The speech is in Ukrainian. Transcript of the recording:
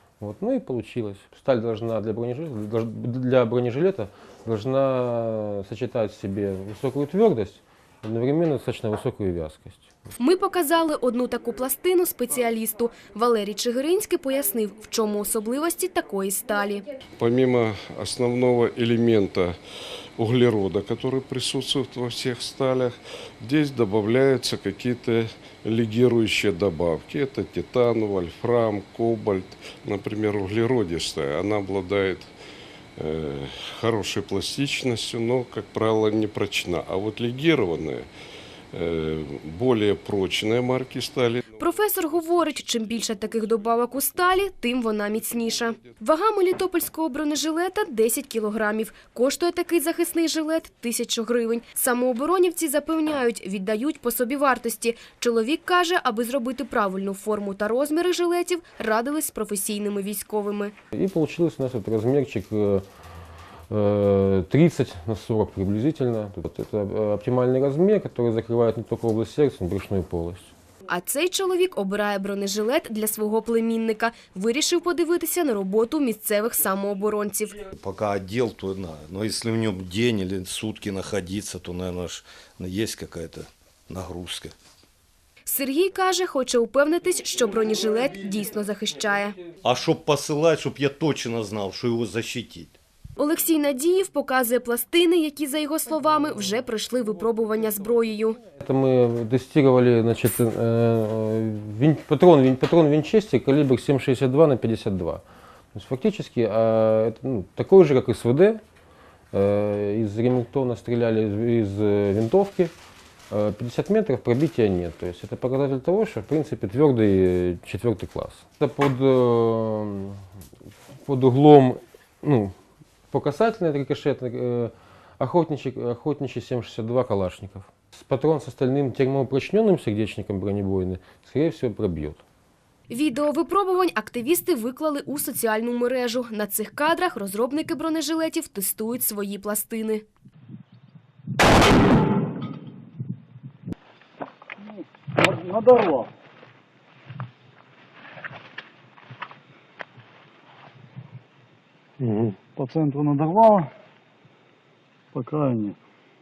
Вот, ну и получилось. Сталь должна для бронежилета, для бронежилета должна сочетать в себе высокую твердость, одновременно достаточно високою в'язкістю. Ми показали одну таку пластину спеціалісту. Валерій Чигиринський пояснив, в чому особливості такої сталі. Помимо основного елемента углерода, который присутствует во всех сталях, здесь добавляются какие-то лигирующие добавки. Это титан, вольфрам, кобальт. Например, углеродистая. Она обладает э, хорошей пластичностью, но, как правило, не прочна. А вот лигированная. – более прочная марки стали. Професор говорить, чим більше таких добавок у сталі, тим вона міцніша. Вага мелітопольського бронежилета 10 кілограмів. Коштує такий захисний жилет – тисячу гривень. Самооборонівці запевняють, віддають по собі вартості. Чоловік каже, аби зробити правильну форму та розміри жилетів, радились з професійними військовими. И получился у нас вот размерчик э, э, Э, 30 на 40 приблизительно. Вот это э, оптимальный размер, который закрывает не только область сердца, но и брюшную полость. А цей чоловік обирає бронежилет для свого племінника. Вирішив подивитися на роботу місцевих самооборонців. Поки оділ, то на. але якщо в ньому день або сутки знаходитися, то, мабуть, є якась нагрузка. Сергій каже, хоче упевнитись, що бронежилет дійсно захищає. А щоб посилати, щоб я точно знав, що його захистить. Олексій Надіїв показує пластини, які, за його словами, вже пройшли випробування зброєю. Ми тестували е, е, патрон, патрон Вінчесті калібр 7,62 на 52. Тобто Фактически ну, такой же, как СВД. Е, из ремингтона стріляли из винтовки. 50 метрів пробиття нет. Це показатель того, що в принципі твердий четвертий клас. Це под, углом ну, по касательной это рикошет э, охотничий, охотничий 7,62 калашников. Патрон с остальным термоупрочненным сердечником бронебойный, скорее всего, пробьет. Відео випробувань активісти виклали у соціальну мережу. На цих кадрах розробники бронежилетів тестують свої пластини. Надорвав. Надорвал. По центру надорвало, по краю.